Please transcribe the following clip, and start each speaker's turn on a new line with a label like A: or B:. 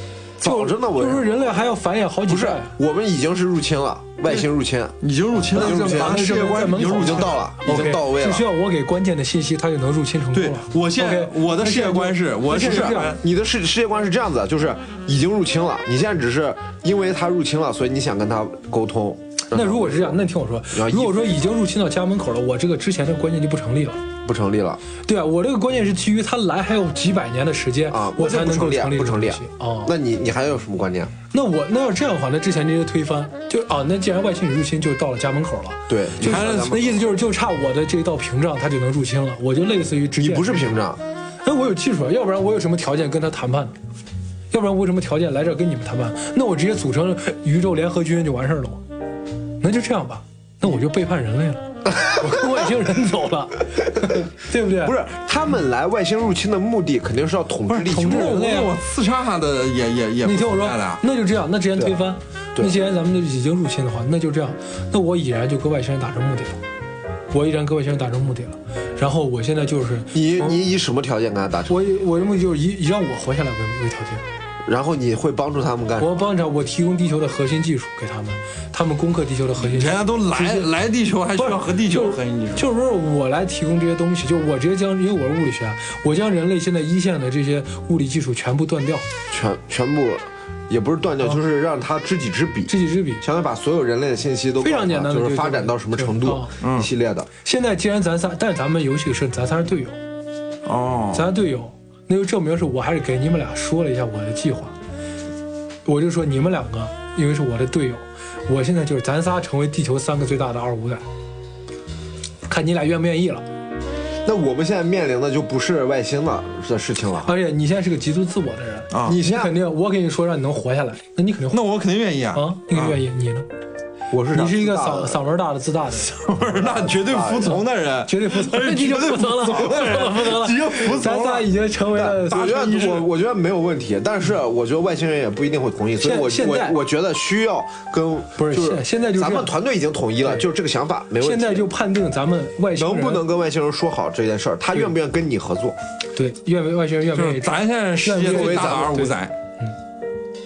A: 早着呢，我
B: 就是人类还要繁衍好几
A: 不是
B: 代。，
A: 我们已经是入侵了，外星入侵，
C: 已经入侵了，
A: 已经入侵
C: 咱
A: 了
C: 们世界观
B: 在门口
C: 入
A: 已
C: 侵
A: 经
C: 了。
A: 到了，已
B: OK，
A: 经到位了
B: 只需。要我给关键的信息，它就能入侵成功
C: 对
B: 了。
C: 我现在
B: OK，
C: 我的
B: 那
C: 世界
B: 现在
C: 观，
B: 就是
C: 我
B: 那
C: 是
B: 现在
A: 是
B: 就
A: 这
B: 这
A: 样
B: 样，
A: 你的世世界观是这样子，就是已经入侵了，你现在只是因为他入侵了，所以你想跟他沟通。
B: 那如果是这样，那你听我
A: 然
B: 说，
A: 后
B: 如果说已经入侵到家门口了，我这个之前的观念就不成立了。
A: 不成立了
B: 对啊，我这个观念是基于他来还有几百年的时间
A: 啊，
B: 我才
A: 那就
B: 能
A: 不
B: 够
A: 成立，
B: 成立
A: 不成立啊
B: 这个东西哦，
A: 那你你还有什么观念？
B: 那我那要这样的话，那之前这些推翻，就啊，那既然外星人入侵，就到了家门口了。
A: 对，
B: 就
A: 你
B: 是
A: 还有什么
B: 那意思就是，就差我的这一道屏障，他就能入侵了。我就类似于直
A: 你
B: 接，
A: 不是屏障，
B: 那我有技术，啊要不然我有什么条件跟他谈判呢？要不然我有什么条件来这儿跟你们谈判？那我直接组成宇宙联合军就完事儿了吗？那就这样吧，那我就背叛人类了，我跟外星人走了， 对不对？
A: 不是他们来外星入侵的目的肯定是要统治地
B: 不
A: 球
B: 是统。治
C: 我
B: 人类啊
C: 我刺杀他的也也也不
B: 你听我
C: 存
B: 说
C: 在的啊，，
B: 那就这样，那直接推翻。
A: 对
B: 那既然咱们就已经入侵的话，那就这样，那我已然就跟外星人达成目的了，我已然跟外星人达成目的了，然后我现在就是
A: 你你以什么条件跟他达成？
B: 我我的目的就是以以让我活下来为为条件，
A: 然后你会帮助他们干什么？
B: 我帮着我提供地球的核心技术给他们，他们攻克地球的核心技术
C: 人。家都来来地球，还需要和地球和你说，
B: 就是说我来提供这些东西，就我直接将，因为我是物理学家，我将人类现在一线的这些物理技术全部断掉，
A: 全全部也不是断掉，
B: 哦
A: 就是让他知己知彼，
B: 知己知彼。
A: 相当于把所有人类的信息都
B: 非常
A: 告诉他
B: 简单的
A: 就
B: 就
A: 是发展到什么程
B: 对
A: 度
B: 哦，
A: 一系列的。
B: 现在既然咱仨，但是咱们游戏里是咱仨是队友，
C: 哦，
B: 咱仨队友，那就证明是我还是给你们俩说了一下我的计划，我就说你们两个因为是我的队友，我现在就是咱仨成为地球三个最大的二五仔，看你俩愿不愿意了。
A: 那我们现在面临的就不是外星了的事情了。
B: 而且你现在是个极度自我的人
C: 啊
B: 你肯定，我跟你说让你能活下来，那你肯定活
C: 那我肯定愿意啊，
B: 啊，你肯定愿意，你呢？
A: 我是
B: 你是一个嗓
A: 长大的
B: 嗓门大的自大的人，
C: 啊不是，那绝对服从的人，
B: 绝对服 从，那你
C: 那哎绝
B: 就
C: 对
B: 服从了，服从了，服从了，
C: 你就服从
B: 咱
C: 了
B: 仨已经成为了
A: 我觉
C: 成一致
A: 得我我觉得没有问题，但是我觉得外星人也不一定会同意，所以
B: 现
A: 我
B: 现在
A: 我我觉得需要跟
B: 不是
A: 就
B: 现现在就是
A: 咱
B: 这
A: 们
B: 样
A: 团队已经统一了，
B: 对
A: 就是这个想法没问题。
B: 现在就判定咱们外星
A: 能
B: 人
A: 不能跟外星人说好这件事儿，他愿不愿意跟你合作？
B: 对愿为外星人愿不
C: 就
B: 愿
C: 是
B: 意
C: 咱现在世界最大的二五仔，